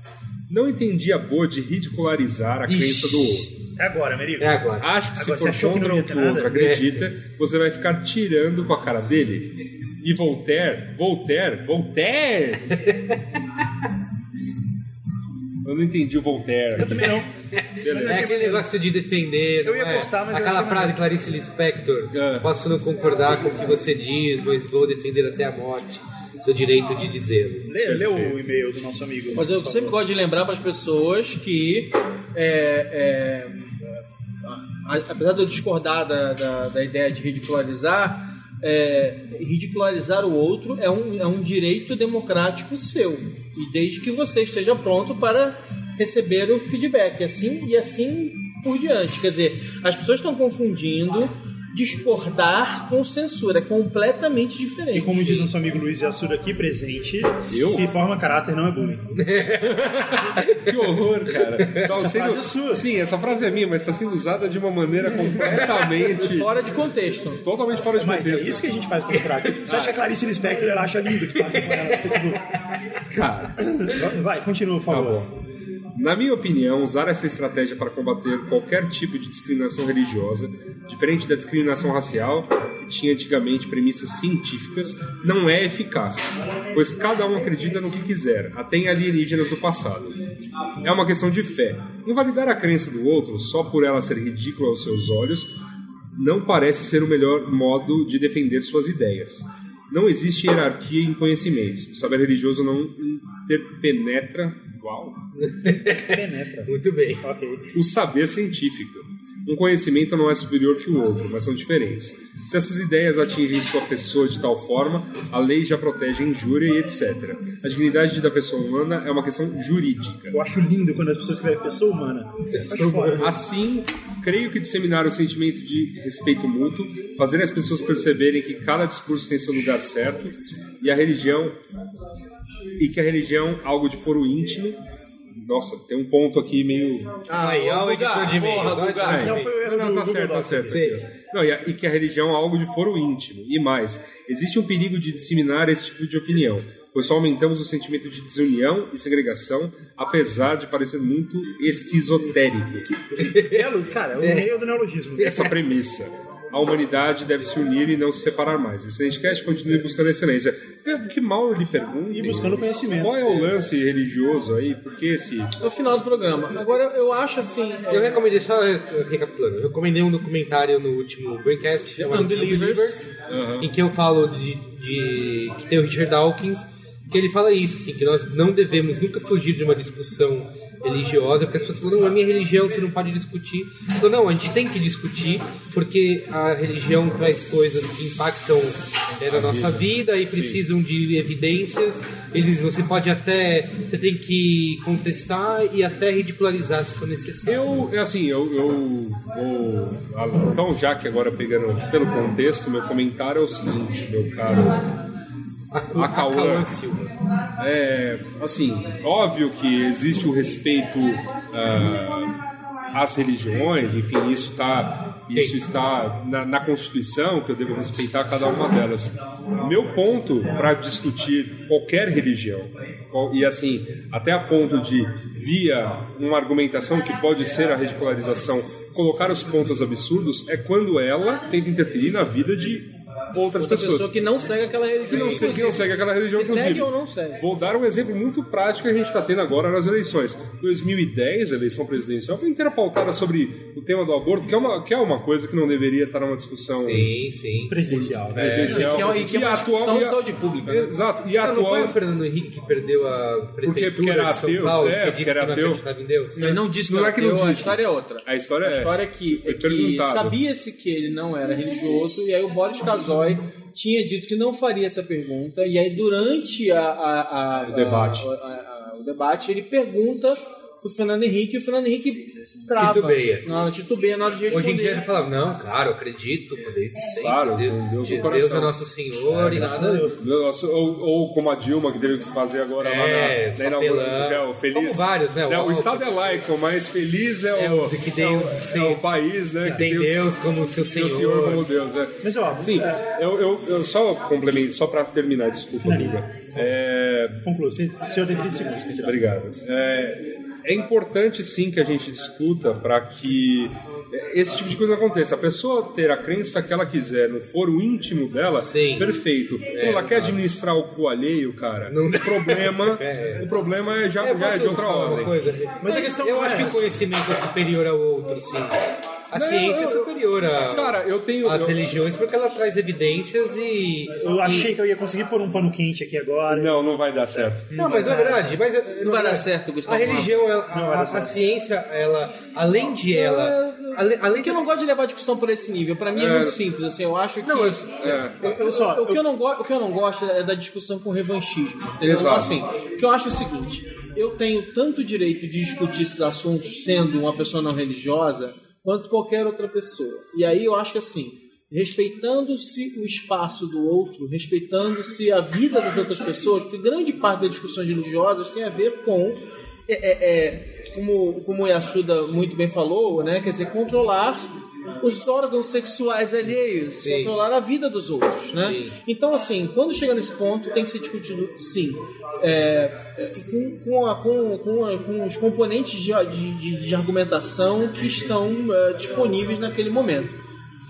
Não entendi a boa de ridicularizar a Ixi. crença do outro. É agora, Merigo. É agora. Acho que Agora, você se achou for que não ia ter contra o que o outro nada? acredita, você vai ficar tirando com a cara dele. E Voltaire, Voltaire, Voltaire! Eu não entendi o Voltaire. Eu também não. Beleza. É aquele negócio de defender, não Eu ia é? cortar, mas eu Aquela achei frase Clarice Lispector, É. posso não concordar com o que você diz, mas vou defender até a morte seu direito de dizê-lo. Lê, lê o e-mail do nosso amigo. Mas eu por sempre favor. gosto de lembrar para as pessoas que, é, é, a- apesar de eu discordar da, da, da ideia de ridicularizar, é, ridicularizar o outro é um, é um direito democrático seu. E desde que você esteja pronto para receber o feedback. Assim e assim por diante. Quer dizer, as pessoas estão confundindo discordar com censura. É completamente diferente. E como diz nosso amigo Luiz Assuda aqui presente, Eu? se forma caráter não é bullying. Que horror, cara. Tá Essa frase é sua. Sim, essa frase é minha, mas está sendo usada de uma maneira completamente. Fora de contexto. totalmente fora de Mas é contexto. isso que a gente faz com o fraco. Você acha a Clarice Lispector, ela acha lindo que fazem com ela no Facebook. Cara, Vai, continua, por tá favor. bom. Na minha opinião, usar essa estratégia para combater qualquer tipo de discriminação religiosa, diferente da discriminação racial, que tinha antigamente premissas científicas, não é eficaz, pois cada um acredita no que quiser, até em alienígenas do passado. É uma questão de fé. Invalidar a crença do outro só por ela ser ridícula aos seus olhos não parece ser o melhor modo de defender suas ideias. Não existe hierarquia em conhecimentos. O saber religioso não interpenetra. Uau! Penetra. Muito bem. Ok. o saber científico. Um conhecimento não é superior que o outro, mas são diferentes. Se essas ideias atingem sua pessoa de tal forma, a lei já protege a injúria e etc. A dignidade da pessoa humana é uma questão jurídica. Eu acho lindo quando as pessoas escrevem pessoa humana. Acho foda. Assim, creio que disseminar o sentimento de respeito mútuo, fazer as pessoas perceberem que cada discurso tem seu lugar certo e a religião e que a religião é algo de foro íntimo. Nossa, tem um ponto aqui meio Ah, Aí, ó, o editor de e-mails, porra, ó, Bulgar. Não, então foi o erro não, do tá Google certo, tá Docs. certo. Sei. Não, e, a- e que a religião é algo de foro íntimo. E mais, existe um perigo de disseminar esse tipo de opinião, pois só aumentamos o sentimento de desunião e segregação, apesar de parecer muito esquizotérico Belo, Ah, é, cara, o meio do neologismo. essa premissa. A humanidade deve se unir e não se separar mais. Excelente cast, continue buscando a excelência. É, que mal lhe pergunto. E buscando conhecimento. Qual é o lance religioso aí? Por que esse. No final do programa. Agora, eu acho assim... é, Eu recomendei, só eh, recapitulando, eu recomendei um documentário no último Braincast chamado Unbelievers. em que eu falo de, de- que tem o Richard Dawkins, que ele fala isso, assim, que nós não devemos nunca fugir de uma discussão religiosa, porque as pessoas falam, não, a minha religião você não pode discutir. Então, não, a gente tem que discutir, porque a religião traz coisas que impactam eh, na nossa vida e precisam de evidências. Eles, você pode até, você tem que contestar e até ridicularizar se for necessário. Eu, é assim, eu, eu vou. Alan, Então, já que agora pegando pelo contexto, meu comentário é o seguinte, meu caro. A, Cu- a Cauã. Cauã Silva. É, assim, óbvio que existe o respeito ah, às religiões, enfim, isso tá isso está na, na Constituição que eu devo respeitar cada uma delas. Meu ponto para discutir qualquer religião qual- e assim até a ponto de via uma argumentação que pode ser a ridicularização colocar os pontos absurdos é quando ela tenta interferir na vida de Outra outras pessoas pessoa que não segue aquela religião. que não, segue, que não segue aquela religião, Que segue inclusive. ou não segue? Vou dar um exemplo muito prático que a gente está tendo agora nas eleições. 2010, a eleição presidencial, foi inteira pautada sobre o tema do aborto, que é uma, que é uma coisa que não deveria estar numa discussão Sim, sim. Presidencial. presidencial. E que é- e que é uma discussão de saúde pública, né? Exato. E Não, a não atual... foi o Fernando Henrique que perdeu a prefeitura Porque era de São ateu, Paulo, é, que disse porque era que não ateu. acreditava em Deus? Mas não disse que Não não é que não ateu, a disse. história é outra. A história é- história é que, Foi é que perguntado. sabia-se que ele não era religioso, e aí o Boris Casoy tinha dito que não faria essa pergunta, e aí durante a, a- a- O debate. a- a- a- o debate ele pergunta pro Fernando Henrique, e o Fernando Henrique trava. Titubeia. Não, titubeia na hora de responder. Hoje em dia já falava, não, claro, acredito, é desde sempre. Claro, Deus, com Deus Deus, no coração. é nosso Senhor e nada. Nossa, ou, ou como a Dilma que teve que fazer agora É, lá na, na inauguração. papelão. É, o feliz. Como vários, né? O Não, o Alckmin. Estado é laico, mas feliz é, É, o, o que tem é o- o, é o país, né? Que Tem o- Deus como seu Tem Senhor. o Senhor como Deus, é. Mas, ó, Sim, é, eu, eu, eu só complemento, só para terminar, desculpa, Luísa. É, conclua. Você, o senhor tem 30 segundos. Tem que tirar. obrigado. É, é importante sim que a gente discuta para que esse tipo de coisa não aconteça. A pessoa ter a crença que ela quiser no foro íntimo dela, Sim. É, tá. perfeito. ela quer administrar o cu alheio, cara. O problema, o problema é já, É, já é posso de outra falar uma ordem. coisa? Mas a questão Eu não acho é que o essa. conhecimento é superior ao outro, sim. A Não, ciência eu- é superior a, Cara, eu tenho- às eu- religiões porque ela traz evidências e. Eu achei que eu ia conseguir pôr um pano quente aqui agora. Não, não vai dar certo. Não, mas é verdade. Mas é- é Não vai dar verdade. certo, Gustavo A religião, ela- vai a, dar a certo. ciência, ela, além de ela. ale- Além Porque é eu da não gosto de levar a discussão por esse nível. Pra mim é, muito simples, assim, eu acho que... Não, eu, É. Eu- eu- Pessoal, o, que eu... não go- o que eu não gosto é da discussão com revanchismo. Entendeu? Exato. Assim, o que eu acho é o seguinte: eu tenho tanto direito de discutir esses assuntos sendo uma pessoa não religiosa quanto qualquer outra pessoa. E aí eu acho que assim, respeitando-se o espaço do outro, respeitando-se a vida das outras pessoas, porque grande parte das discussões religiosas tem a ver com. é, é, é, como, como o Yasuda muito bem falou, né? Quer dizer, controlar os órgãos sexuais alheios, controlar a vida dos outros, né? Então, assim, quando chega nesse ponto, tem que ser discutido, sim, é, é, com, com, a- com- com a- com os componentes de, de- de- de argumentação que estão é, disponíveis naquele momento.